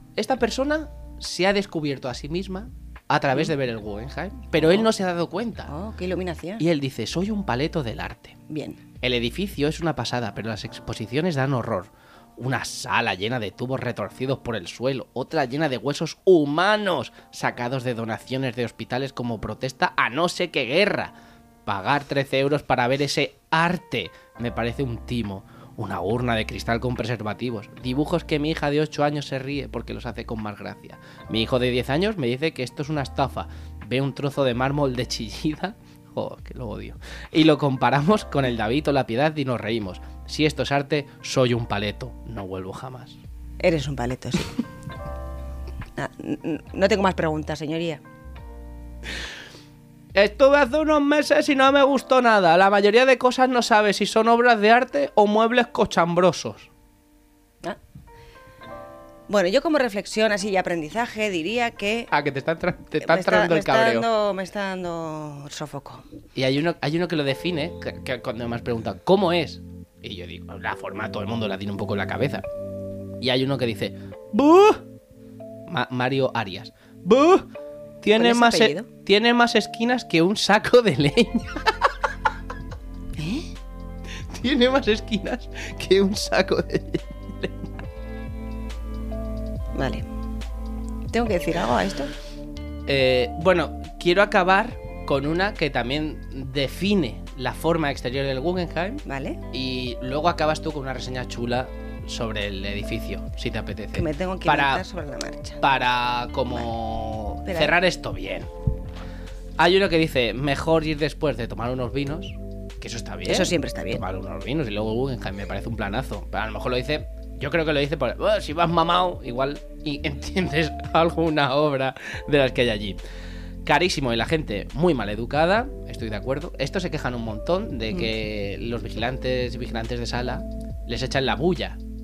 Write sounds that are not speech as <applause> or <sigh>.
esta persona se ha descubierto a sí misma a través de ver el Guggenheim, pero él no se ha dado cuenta. Oh, qué iluminación. Ah. Y él dice, soy un paleto del arte. Bien. El edificio es una pasada, pero las exposiciones dan horror. Una sala llena de tubos retorcidos por el suelo, otra llena de huesos humanos sacados de donaciones de hospitales como protesta a no sé qué guerra. Pagar 13 euros para ver ese arte me parece un timo. Una urna de cristal con preservativos. Dibujos que mi hija de 8 años se ríe porque los hace con más gracia. Mi hijo de 10 años me dice que esto es una estafa. Ve un trozo de mármol de chillida Joder, que lo odio. Y lo comparamos con el David o la Piedad y nos reímos. Si esto es arte, soy un paleto. No vuelvo jamás. Eres un paleto, <laughs> sí. Ah, n- n- no tengo más preguntas, señoría. Estuve hace unos meses y no me gustó nada. La mayoría de cosas no sabes si son obras de arte o muebles cochambrosos. Ah. Bueno, yo como reflexión así y aprendizaje diría que... Ah, que te está, entra- te está Eh, me está- entrando me el está cabreo. dando- me está dando sofoco. Y hay uno, hay uno que lo define, que, que cuando me has preguntado, ¿cómo es? Y yo digo, la forma todo el mundo la tiene un poco en la cabeza. Y hay uno que dice, ¡Buh! Ma- Mario Arias. ¡Buh! Tiene ese más, e- apellido? tiene más esquinas que un saco de leña. ¿Eh? tiene más esquinas que un saco de leña. Vale. ¿Tengo que decir algo a esto? Eh, bueno, quiero acabar con una que también define la forma exterior del Guggenheim. Vale. Y luego acabas tú con una reseña chula sobre el edificio, si te apetece. Que me tengo que para, inventar sobre la marcha. para como Espera. cerrar esto bien. Hay uno que dice, mejor ir después de tomar unos vinos, que eso está bien. Eso siempre está bien. Tomar unos vinos y luego Guggenheim, me parece un planazo. Pero a lo mejor lo dice, yo creo que lo dice por, "Bueno, si vas mamado, igual y <laughs> entiendes alguna obra de las que hay allí. Carísimo y la gente muy mal educada, estoy de acuerdo. Estos se quejan un montón Mm. de que los vigilantes y vigilantes de sala les echan la bulla.